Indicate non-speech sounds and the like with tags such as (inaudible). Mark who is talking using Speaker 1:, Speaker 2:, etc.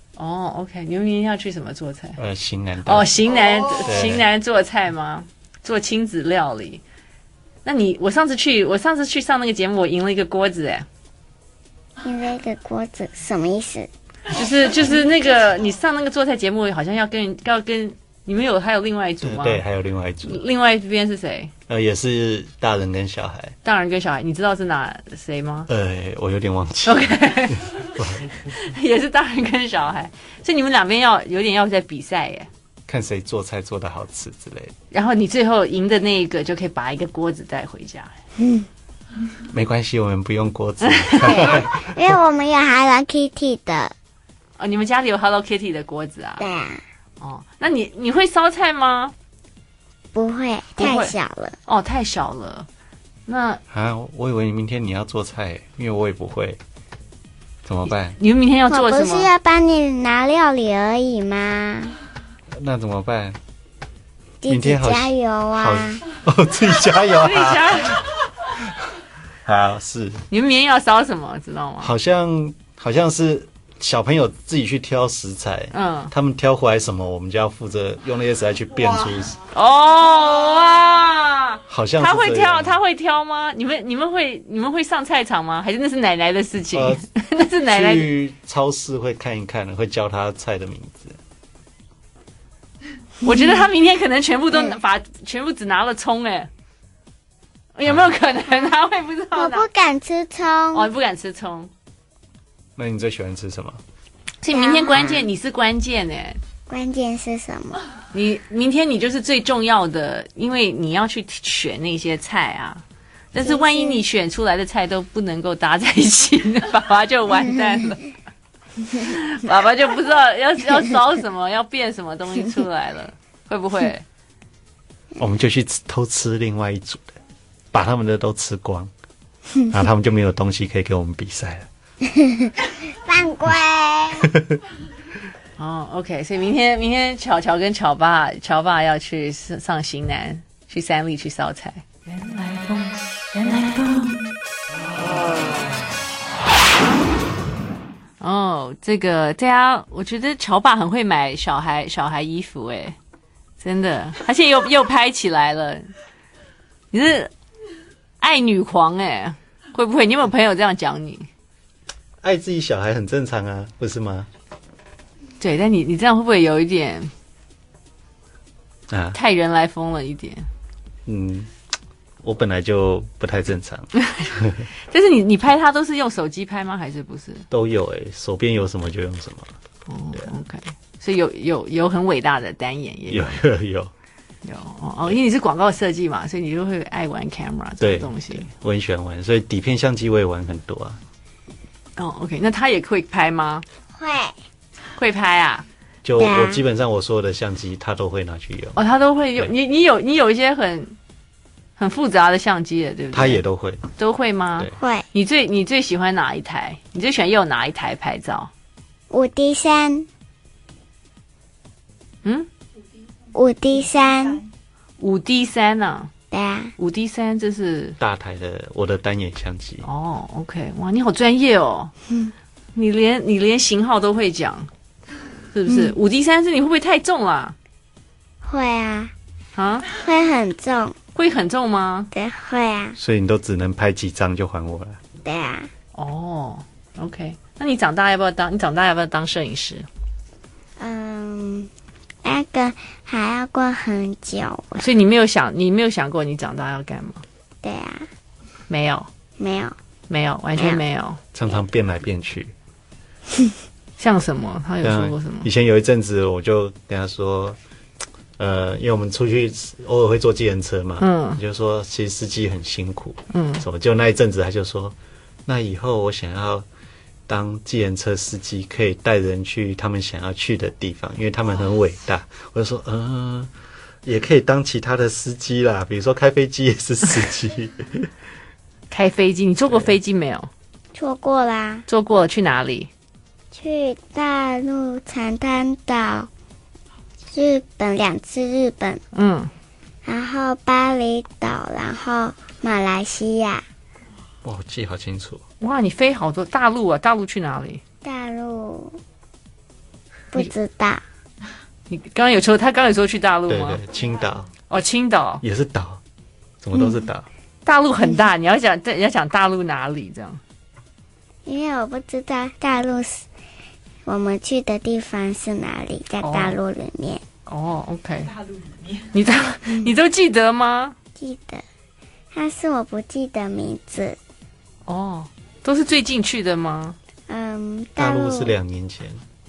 Speaker 1: 哦，OK，你们明天要去什么做菜？
Speaker 2: 呃，型男的
Speaker 1: 哦，型男
Speaker 2: 对
Speaker 1: 型男做菜吗？做亲子料理。那你我上次去我上次去上那个节目，我赢了一个锅子哎，
Speaker 3: 因为一个锅子什么意思？
Speaker 1: 就是就是那个你上那个做菜节目，好像要跟要跟你们有还有另外一组
Speaker 2: 对
Speaker 1: 吗？
Speaker 2: 嗯对，还有另外一组，
Speaker 1: 另外一边是谁？
Speaker 2: 呃，也是大人跟小孩，
Speaker 1: 大人跟小孩，你知道是哪谁吗？
Speaker 2: 呃，我有点忘记。
Speaker 1: OK，也 (laughs) 是大人跟小孩，所以你们两边要有点要在比赛耶。
Speaker 2: 看谁做菜做的好吃之类的，
Speaker 1: 然后你最后赢的那一个就可以把一个锅子带回家。
Speaker 2: 没关系，我们不
Speaker 1: (laughs)
Speaker 2: 用锅子。
Speaker 3: 因为我们有 Hello Kitty 的，
Speaker 1: 哦，你们家里有 Hello Kitty 的锅子啊
Speaker 3: 对？啊，
Speaker 1: 哦，那你你会烧菜吗？
Speaker 3: 不会
Speaker 1: 不会
Speaker 3: 太小了，
Speaker 1: 哦，太小了。那
Speaker 2: 啊，我以为明天你要做菜，因为我也不会。怎么办？
Speaker 1: 你们明天要
Speaker 3: 我
Speaker 1: 啊做
Speaker 3: 不
Speaker 1: 什
Speaker 3: 是
Speaker 1: 么？
Speaker 3: 要帮你拿料理而已吗？
Speaker 2: 那怎么办？
Speaker 3: 弟
Speaker 2: 明
Speaker 3: 弟
Speaker 2: 天好
Speaker 3: 加油
Speaker 2: 好
Speaker 3: 啊！
Speaker 2: 哦，自己加油
Speaker 1: 嗯 (laughs) 自己
Speaker 2: 啊！
Speaker 1: 家，
Speaker 2: 好，是，
Speaker 1: (laughs) 你们明天要烧什么？知道吗？
Speaker 2: 好像好像是小朋友自己去挑食材，
Speaker 1: 嗯，
Speaker 2: 他们挑回来什么，我们就要负责用那些食材去变出，
Speaker 1: 哦哇！
Speaker 2: 好像是
Speaker 1: 他会
Speaker 2: 这
Speaker 1: 挑，
Speaker 2: 样
Speaker 1: 他会挑吗？你们你们会你们会上菜场吗？还是那是奶奶的事情？
Speaker 2: 呃
Speaker 1: (laughs) 那是奶奶的。
Speaker 2: 去超市会看一看，会教他菜的名字。
Speaker 1: 我觉得他明天可能全部都把全部只拿了葱哎、有没有可能他会不知道
Speaker 3: 我
Speaker 1: 拿？
Speaker 3: 不敢吃
Speaker 1: 哦，
Speaker 3: 葱，
Speaker 1: 你不敢吃葱，
Speaker 2: 那你最喜欢吃什么？
Speaker 1: 所以明天关键你是关键哎、
Speaker 3: 关键是什么？
Speaker 1: 你明天你就是最重要的，因为你要去选那些菜啊。但是万一你选出来的菜都不能够搭在一起， (laughs) 那爸爸就完蛋 (laughs) 了。爸爸就不知道要要烧什么，要变什么东西出来了，会不会？
Speaker 2: 我们就去吃偷吃另外一组的，把他们的都吃光，然后他们就没有东西可以给我们比赛了。
Speaker 3: 犯规！
Speaker 1: 哦，OK，所以明天明天巧巧跟巧爸巧爸要去上上行南，去三立去烧菜。原来风，原来风。哦，这个对啊，我觉得乔爸很会买小孩小孩衣服诶，真的，而且又又拍起来了。你是爱女狂诶，会不会？你有没有朋友这样讲你？
Speaker 2: 爱自己小孩很正常啊，不是吗？
Speaker 1: 对，但你你这样会不会有一点
Speaker 2: 啊，
Speaker 1: 太人来疯了一点？
Speaker 2: 嗯，我本来就不太正常，
Speaker 1: 但是你你拍他都是用手机拍吗？还是不是？
Speaker 2: 都有诶、手边有什么就用什么，
Speaker 1: 哦、o
Speaker 2: 啊
Speaker 1: k 所以有有有很伟大的单眼也有
Speaker 2: (laughs) 有有有，
Speaker 1: 有哦哦，因为你是广告设计嘛，所以你就会爱玩 camera 这
Speaker 2: 对
Speaker 1: 种东西。
Speaker 2: 我很喜欢玩，所以底片相机我也玩很多啊。
Speaker 1: 哦，OK，那他也会拍吗？
Speaker 3: 会，
Speaker 1: 会拍啊？
Speaker 2: 就
Speaker 3: 对啊
Speaker 2: 我基本上我所有的相机，他都会拿去用，
Speaker 1: 哦，他都会用。
Speaker 2: 对
Speaker 1: 你你有你有一些很很复杂的相机的，对不对？
Speaker 2: 他也都会。
Speaker 1: 都会吗
Speaker 2: 对？
Speaker 3: 会
Speaker 1: 你最你最喜欢哪一台？你最喜欢用哪一台拍照？
Speaker 3: 五 D 三，
Speaker 1: 嗯，
Speaker 3: 五 D 三，
Speaker 1: 五 D 三呢？
Speaker 3: 对啊，
Speaker 1: 五 D 三这是
Speaker 2: 大台的我的单眼相机，
Speaker 1: 哦，OK，哇，你好专业哦，
Speaker 2: 嗯
Speaker 1: 你连你连型号都会讲，是不
Speaker 2: 嗯
Speaker 1: 是？五 D 三是你会不会太重啦、
Speaker 3: 会啊，
Speaker 1: 啊？
Speaker 3: 会很重，
Speaker 1: 会很重吗？
Speaker 3: 对，会啊，
Speaker 2: 所以你都只能拍几张就还我了。
Speaker 3: 对啊，
Speaker 1: 哦，OK，那你长大要不要当？你长大要不要当摄影师？
Speaker 3: 嗯，那个还要过很久，
Speaker 1: 所以你没有想，你没有想过你长大要干嘛？
Speaker 3: 对啊，
Speaker 1: 没有，
Speaker 3: 没有，
Speaker 1: 没有，完全没有。
Speaker 2: 常常变来变去。
Speaker 1: 像什么？他有
Speaker 2: 对啊
Speaker 1: 说过什么？
Speaker 2: 以前有一阵子，我就跟他说，呃，因为我们出去偶尔会坐计程车嘛，
Speaker 1: 嗯
Speaker 2: 我就说其实司机很辛苦，
Speaker 1: 嗯，
Speaker 2: 什么？就那一阵子他就说，那以后我想要当计程车司机，可以带人去他们想要去的地方，因为他们很伟大。我就说，嗯、也可以当其他的司机啦，比如说开飞机也是司
Speaker 1: (laughs)
Speaker 2: 机。
Speaker 1: 开飞机，你坐过飞机没有？
Speaker 3: 错过啦，
Speaker 1: 坐过了，去哪里？
Speaker 3: 去大陆长滩岛，日本两次日本，啊
Speaker 1: 嗯，
Speaker 3: 然后巴厘岛，然后马来西亚、
Speaker 2: 哇，我记好清楚。
Speaker 1: 哇，你飞好多大陆啊！大陆去哪里？
Speaker 3: 大陆，不知道。
Speaker 1: 你刚刚有说他刚刚有说去大陆
Speaker 2: 对
Speaker 1: 吗？
Speaker 2: 对，青岛
Speaker 1: 哦，青岛。
Speaker 2: 也是岛，怎么都是
Speaker 1: 嗯
Speaker 2: 岛。
Speaker 1: 大陆很大，你要讲对，你要讲大陆哪里这样？
Speaker 3: 因为我不知道大陆是我们去的地方是哪里，在
Speaker 1: 哦
Speaker 3: 大陆里面、
Speaker 1: 哦，OK，大陆里面，嗯你都你都记得吗？
Speaker 3: 记得，但是我不记得名字。
Speaker 1: 哦，都是最近去的吗？
Speaker 3: 嗯，
Speaker 2: 大
Speaker 3: 陆
Speaker 2: 陆是两年前，